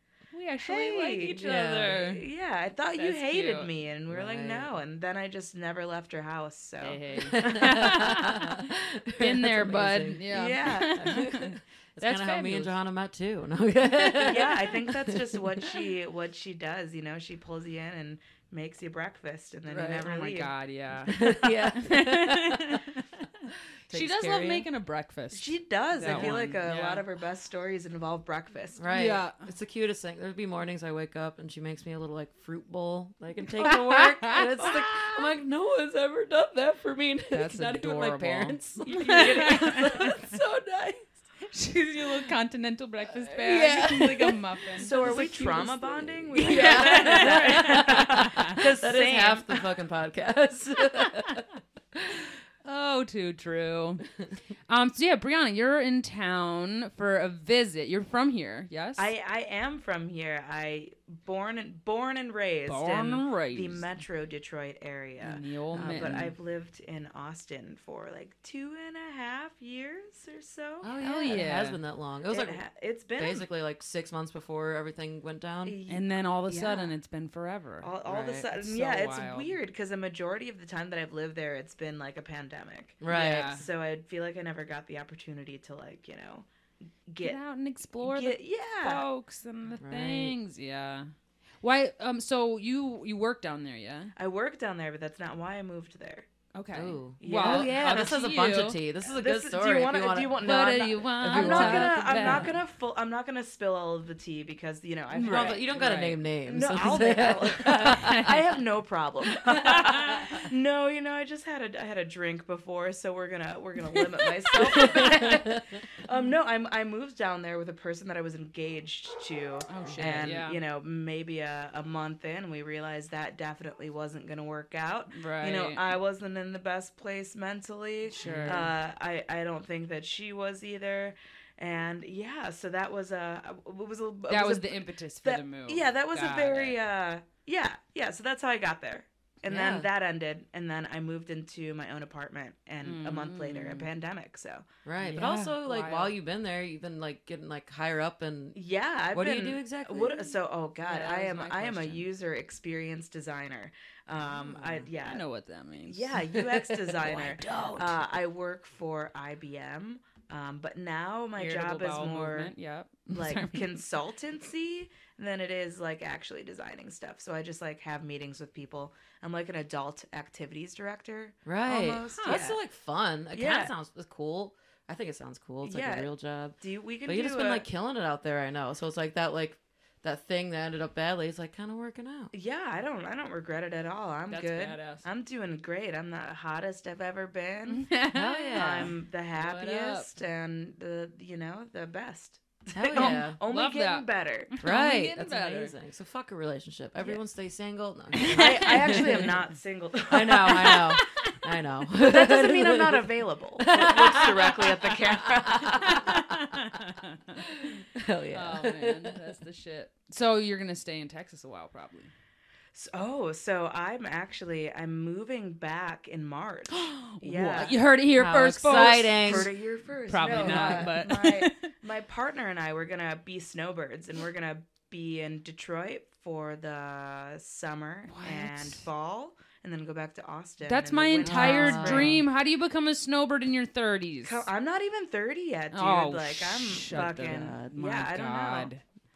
Oh, we actually hey. like each Yeah. other yeah i thought you That's hated cute. me and we were like Right. no and then i just never left her house so Hey, hey. That's Been there, bud. amazing. Yeah. Yeah. That's That's kind of how me and fabulous. Johanna met too. yeah, I think that's just what she what she does. You know, she pulls you in and makes you breakfast, and then Right. you never oh my leave. god, yeah. yeah. she Takes does care love of you. making a breakfast. She does. I That feel one, like a yeah. lot of her best stories involve breakfast. Right. Yeah. It's the cutest thing. There'd be mornings I wake up and she makes me a little like fruit bowl that I can take to work. and it's like I'm like, no one's ever done that for me. That's Not even my adorable. parents. It's it's so nice. She's your little continental breakfast bag. uh, yeah. She's like a muffin. So are It's the we trauma cutest bonding? thing. We- Yeah. The That is same. half the fucking podcast. oh, too true. Um, so yeah, Brianna, you're in town for a visit. You're from here, yes? I I am from here. I born and born and raised born in and raised the Metro Detroit area. in the old Uh, mitten. but I've lived in Austin for like two and a half years or so. Oh yeah, Oh, it has yeah. been that long. It was It like ha- it's been basically like six months before everything went down. and then all of a Yeah. sudden it's been forever. All, all of a Right. sudden, It's so yeah, it's wild. weird because a majority of the time that I've lived there, it's been like a pandemic. Right. Yeah. So I feel like I never got the opportunity to like you know Get, get, out and explore the get- yeah. folks and the Right. things. Yeah. Why? Um. So you you work down there, yeah? I work down there, but that's not why I moved there. Okay. Ooh. Yeah. Well, oh yeah, up this to has a bunch you. of tea. This is a This good is- story. Do if you want? wanna- Do you want? What No, do I'm not, you want? I'm you not wanna gonna. talk I'm not about? gonna. Full, I'm not gonna spill all of the tea because you know I've. You don't- Right. you don't gotta right. name names. No, I'm I'll, saying- I'll- I have no problem. no, you know, I just had a I had a drink before, so we're gonna we're gonna limit myself. a bit. Um, no, I'm I moved down there with a person that I was engaged to, Oh shit. and yeah. you know, maybe a, a month in, we realized that definitely wasn't gonna work out. right. You know, I wasn't in the best place mentally. Sure. Uh, I I don't think that she was either. And yeah, so that was a it was a it That was a- the impetus for that- the move. Yeah, that was Got a very it. uh yeah, yeah, so that's how I got there. And Yeah. then that ended and then I moved into my own apartment and a month later a Mm. pandemic. So Right. But Yeah, also, like, while wild. you've been there, you've been, like, getting, like, higher up and. yeah, I've what been, do you do exactly? What so oh god, that I was am my I am a question. Oh, user experience designer. Um I Ooh, yeah. I know what that means. Yeah, UX Oh, I designer. don't. uh, I work for IBM. Um, but now my Irritable job is bowel more movement, Yep. like Sorry. consultancy than it is like actually designing stuff. So I just like have meetings with people. I'm like an adult activities director. right. almost, Huh, That's yeah. still, like, fun. It kind Yeah. of sounds it's cool. I think it sounds cool. It's like Yeah. a real job. Do you, we can But do you just been a- like killing it out there, I know. So it's like that like that thing that ended up badly is like kind of working out. yeah, I don't I don't regret it at all. I'm That's good. badass. I'm doing great. I'm the hottest I've ever Mm-hmm. been. Hell yeah. I'm the happiest and the you know the best. Hell Om- yeah. Only Love getting that. better. Right. getting That's better. amazing. So fuck a relationship. Everyone stay single. No, I'm I, kidding. I actually am not single. I know, I know. I know. But that doesn't mean I'm not available. It looks directly at the camera. Hell yeah. Oh man, that's the shit. So you're gonna stay in Texas a while, probably. So- Oh, so I'm actually I'm moving back in March. What? you heard it here How first, folks. exciting. Heard it here first. Probably No, not, uh, but my, my partner and I were gonna be snowbirds, and we're gonna be in Detroit for the summer What? and fall, and then go back to Austin. that's in the my winter entire and spring. dream. How do you become a snowbird in your 30s? Co- I'm not even 30 yet, dude. Oh, like I'm shut the- fucking. God, my yeah, I don't God. know.